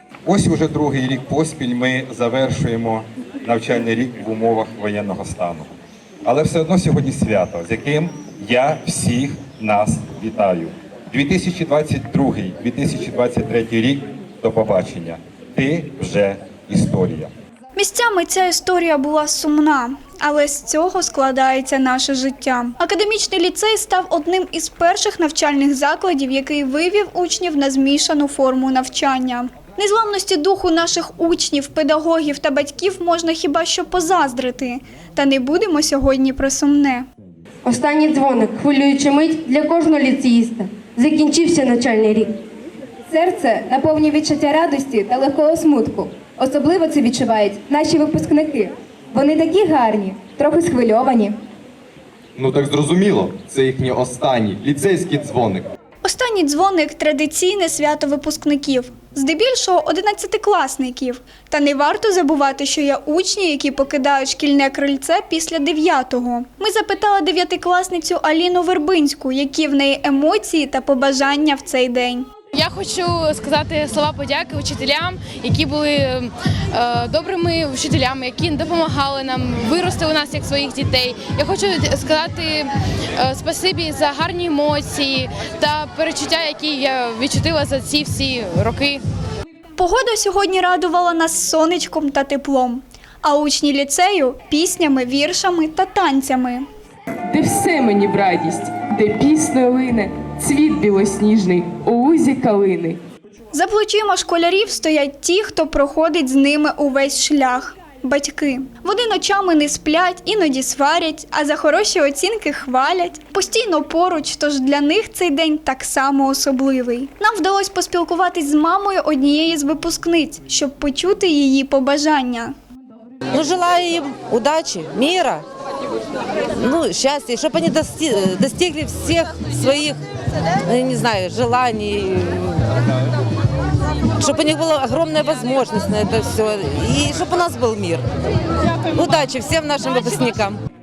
Ось уже другий рік поспіль ми завершуємо навчальний рік в умовах воєнного стану. Але все одно сьогодні свято, з яким я всіх нас вітаю. 2022-2023 рік до побачення. Ти вже історія. Місцями ця історія була сумна, але з цього складається наше життя. Академічний ліцей став одним із перших навчальних закладів, який вивів учнів на змішану форму навчання. Незламності духу наших учнів, педагогів та батьків можна хіба що позаздрити. Та не будемо сьогодні про сумне. Останній дзвоник, хвилююча мить для кожного ліцеїста. Закінчився навчальний рік. Серце наповнює відчуття радості та легкого смутку. Особливо це відчувають наші випускники. Вони такі гарні, трохи схвильовані. Ну так зрозуміло, це їхній останній ліцейський дзвоник. Останній дзвоник традиційне свято випускників, здебільшого одинадцятикласників. Та не варто забувати, що є учні, які покидають шкільне крильце після дев'ятого. Ми запитали дев'ятикласницю Аліну Вербинську, які в неї емоції та побажання в цей день. Я хочу сказати слова подяки учителям, які були е, добрими вчителями, які допомагали нам вирости у нас як своїх дітей. Я хочу сказати е, спасибі за гарні емоції та перечуття, які я відчутила за ці всі роки. Погода сьогодні радувала нас сонечком та теплом, а учні ліцею піснями, віршами та танцями. де все мені в радість, де пісною лине, цвіт білосніжний у лузі калини. За плечима школярів стоять ті, хто проходить з ними увесь шлях. Батьки. Вони ночами не сплять, іноді сварять, а за хороші оцінки хвалять. Постійно поруч, тож для них цей день так само особливий. Нам вдалося поспілкуватись з мамою однієї з випускниць, щоб почути її побажання. Ну, желаю им удачи, мира, ну, счастья, чтобы они дости- достигли всех своих, ну, Ну, я не знаю, желаний, Щоб у них была огромная можливість на це все, І щоб у нас був мир. Удачі всім нашим випускникам.